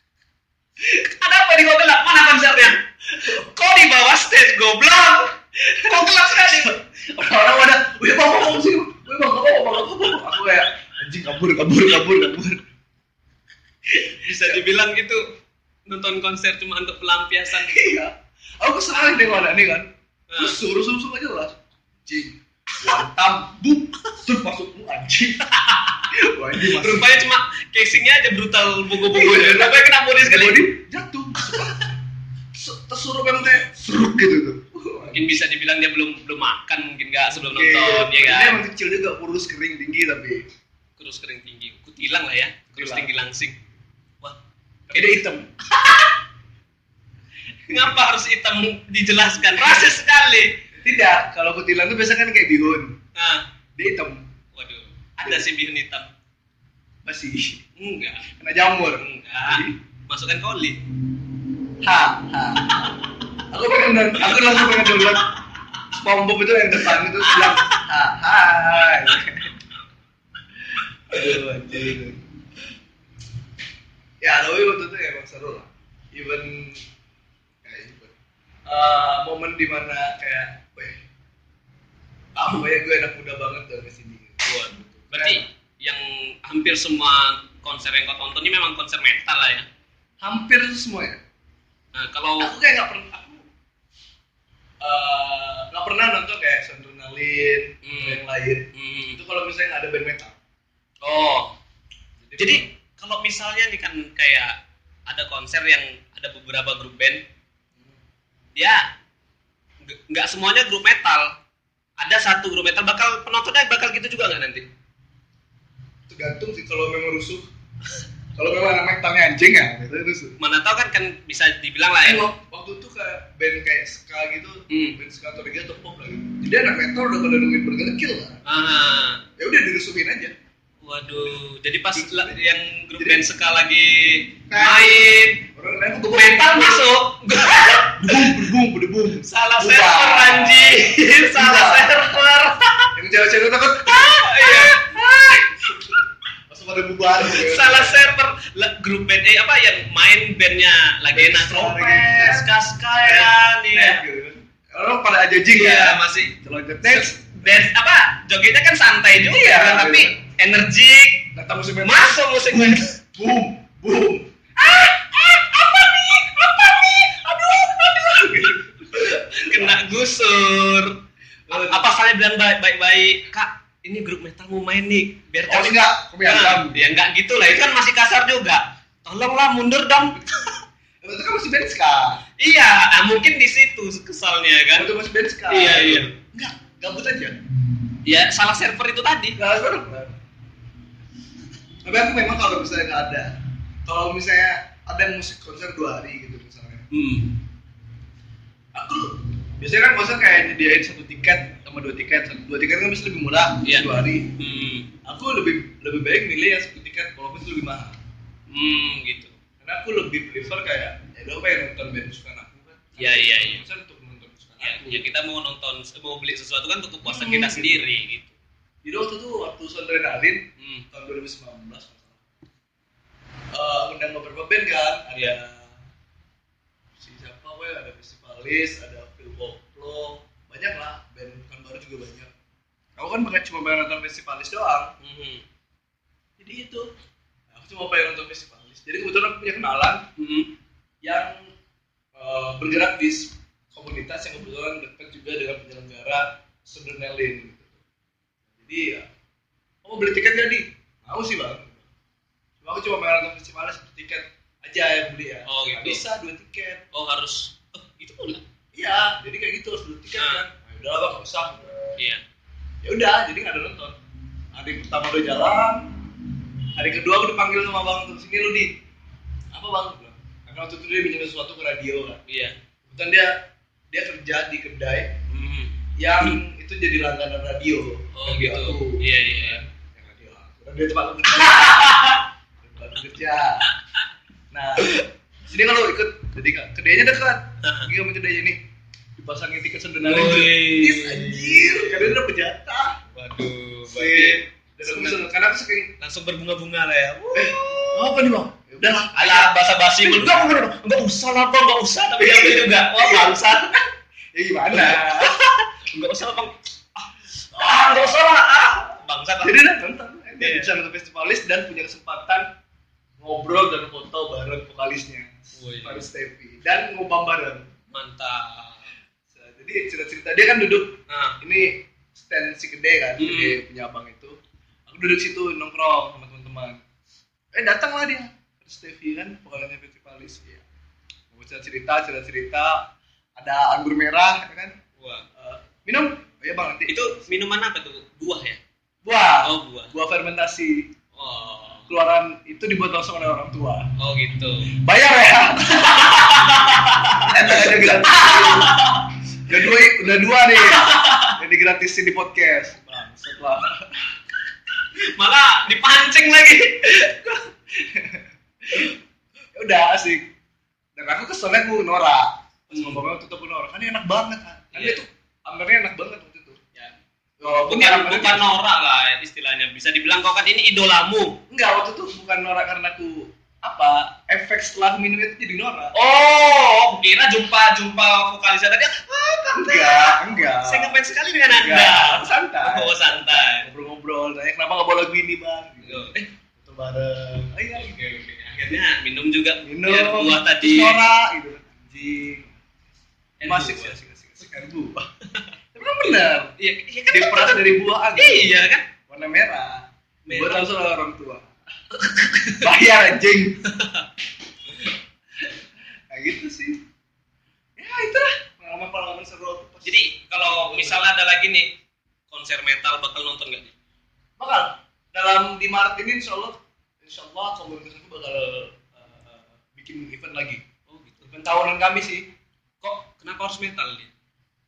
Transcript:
ada apa di kau gelap mana konsernya kau di bawah stage goblok kau gelap sekali Orang-orang pada, wih bang, bang, bang, sini, wih bang, bang, bang, bang, bang, aku kayak anjing kabur, kabur, kabur, kabur. bisa dibilang gitu nonton konser cuma untuk pelampiasan Iya, aku kesalahan deh anak ini kan. Hmm. Terus suruh suruh suruh aja lah. Anjing, wantam, buk, terus masuk lu anjing. Wah ini masuk. rupanya cuma casingnya aja brutal bogo-bogo Iya. rupanya kena body sekali Body jatuh. Terus- Terus suruh pengen teh, seruk gitu tuh. mungkin bisa dibilang dia belum belum makan mungkin nggak sebelum Oke, nonton ya Dia kan emang kecil juga, kurus kering tinggi tapi. kurus kering tinggi kutilang lah ya kurus Kutilang. tinggi langsing wah Tapi dia hitam. Kenapa harus hitam dijelaskan? Rasis sekali. Tidak, kalau kutilan tuh biasanya kan kayak bihun. Nah, Dia hitam, waduh, ada sih bihun hitam. masih Enggak, kena jamur. enggak. Masukkan koli. Ha, ha. Aku pengen dan aku langsung pengen download SpongeBob itu yang depan itu bilang ha, ha. Aduh, anjing. Ya, tapi waktu itu emang seru lah. Even kayak even eh, momen dimana kayak, weh, apa ya gue anak muda banget tuh kesini. Waduh. Berarti yang hampir semua konser yang kau tonton ini memang konser metal lah ya. Hampir semua ya. Nah, kalau aku kayak nggak pernah aku eh, nggak pernah nonton kayak Sandronalin Hmm. atau yang lain hmm, itu kalau misalnya nggak ada band metal oh, jadi kalau misalnya nih kan kayak ada konser yang ada beberapa grup band, ya nggak- nggak semuanya grup metal. Ada satu grup metal bakal penontonnya bakal gitu juga nggak nanti? tergantung sih kalau memang rusuh kalau memang anak metalnya anjing ya itu rusuh mana tahu kan kan bisa dibilang lah ya. Kan wak- waktu itu kayak band kayak ska gitu Hmm. band ska atau reggae atau pop lagi jadi anak metal udah pada nungguin burger kill lah Ah, ya udah dirusuhin aja waduh. Jadi pas la- yang grup band Ska lagi Nah. main orang lain tuh metal masuk. berdebum berdebum berdebum salah Bubar. server anjir, salah Bubar. server. yang cewek-cewek takut Iya. langsung pada bubar gitu. salah server Lah, grup band eh apa yang main bandnya lagi Ska enak trompet, lagi. ska ska kan Next, iya. gitu kan. orang pada aja jing Iya, ya masih Celonjat next dance apa? Jogetnya kan santai juga Iya, kan, tapi energik. kata musim Masuk musik band. boom boom Ah, kena gusur A- apa saya bilang baik- baik-baik kak ini grup metal mau main nih biar oh enggak kami hantam Nah, ya enggak gitu lah itu kan masih kasar juga tolonglah mundur dong itu kan masih band ska iya ah, mungkin di situ kesalnya kan itu masih band ska Iya, iya. enggak gabut aja ya salah server itu tadi nggak harus bareng tapi aku memang kalau misalnya nggak ada kalau misalnya ada musik konser dua hari gitu misalnya hmm. aku biasanya kan konser kayak nyediain satu tiket sama dua tiket Satu- dua tiket kan bisa lebih murah Iya. dua hari hmm aku lebih lebih baik milih yang satu tiket walaupun itu lebih mahal hmm gitu karena aku lebih prefer kayak ya udah pengen nonton band kesukaan aku kan Iya, iya, iya. Konser untuk nonton kesukaan ya, aku ya kita mau nonton mau beli sesuatu kan untuk kepuasan Hmm. kita sendiri gitu jadi waktu itu waktu Sondrenalin hmm. tahun 2019 kalau nggak salah Eh, undang beberapa band kan ada Iya. si siapa weh ada festivalis ada Phil Boplo banyak lah band kan baru juga banyak aku kan pengen cuma pengen nonton festivalis doang Hmm. jadi itu aku cuma pengen nonton festivalis jadi kebetulan aku punya kenalan Hmm. yang eh, bergerak di s- komunitas komunitas yang kebetulan dekat juga dengan penyelenggara Sundernelin gitu. Jadi ya, oh beli tiket gak di? Mau sih bang. Cuma aku cuma pengen nonton festivalnya satu tiket aja yang beli ya. Oh, gitu. Nggak bisa dua tiket. oh harus oh, gitu pula Iya, jadi kayak gitu harus dua tiket Ah. kan. Nah, udah lah bang, nggak usah. iya Ya udah, jadi nggak ada nonton. Hari pertama udah jalan, hari kedua aku dipanggil sama bang untuk sini lu di. Apa bang? Aku bilang, Karena waktu itu dia minjem sesuatu ke radio kan. iya Kebetulan dia dia kerja di kedai hmm. yang itu jadi langganan radio. oh Radio gitu aku. iya iya iya. Yang radio aku. Dan dia tempat aku kerja. tempat aku kerja. Nah, sini kalau ikut jadi ke- kedainya dekat. Pergi sama kedainya nih. Dipasangin tiket sendenan Uh-huh. Woi. aja. Is anjir, karena udah berjata. waduh Sip. berarti Dan aku seneng, karena aku sering langsung berbunga-bunga lah ya Wuh. eh, apa nih bang? Ya Udah lah, Alah, basa-basi Enggak, enggak, menurut enggak, Enggak usah lah, Bang. Enggak usah, tapi diambil juga. Wah, bangsat. Oh, Ya gimana? Enggak usah, Bang. Ah, Ah, enggak usah lah. Ah, bangsat. Jadi udah nonton. Dia Iya. bisa nonton festivalis dan punya kesempatan ngobrol dan foto bareng vokalisnya. Woi. Baru Stevie. Dan ngobam bareng. Mantap. Jadi cerita-cerita dia kan duduk Nah, ini stand si gede kan, si Hmm. gede punya abang itu. Aku duduk situ nongkrong sama teman-teman. Eh datanglah dia, terus Stevie kan pokoknya festivalis ya. Mau cerita cerita cerita, ada anggur merah ya kan. wah. Eh, minum, oh, iya bang nanti. Itu minuman apa tuh? Buah ya? buah, Oh, buah. buah fermentasi Oh. keluaran itu dibuat langsung oleh orang tua. Oh, gitu. Bayar ya. Enak aja gratis. Udah dua, udah dua nih yang digratisin di podcast. Bang, setelah Malah dipancing lagi. Ya udah asik dan aku keselnya gue Nora pas Hmm. ngomongnya waktu itu aku Nora kan dia enak banget kan kan Iya. dia tuh ambernya enak banget waktu itu Ya. walaupun Bukan orang- bukan norak lah istilahnya. Bisa dibilang kau kan ini idolamu. enggak waktu itu bukan Nora karena aku apa efek setelah minum itu jadi Nora Oh, kira jumpa jumpa vokalisnya tadi. Ah, enggak enggak Saya ngefans sekali dengan Anda. enggak santai Oh, santai. ngobrol-ngobrol tanya kenapa nggak bawa lagu ini bang gitu Eh, Foto bareng oh iya Oke, oke. Akhirnya minum juga minum biar buah tadi. terus Nora gitu anjing Air masih sih buah. asik asik asik air buah tapi kan bener Iya, iya kan diperas dari buah agak Iya kan? warna merah. Merah. Buat langsung oleh orang tua. Bayar anjing. nah gitu sih. Ya itulah pengalaman-pengalaman seru aku pas- Jadi kalau misalnya ada lagi nih konser metal bakal nonton nggak nih? bakal dalam di Maret ini insya Allah insya Allah komunitas aku bakal eh, bikin event lagi. Oh gitu. Event tahunan kami sih. Kok kenapa harus metal nih?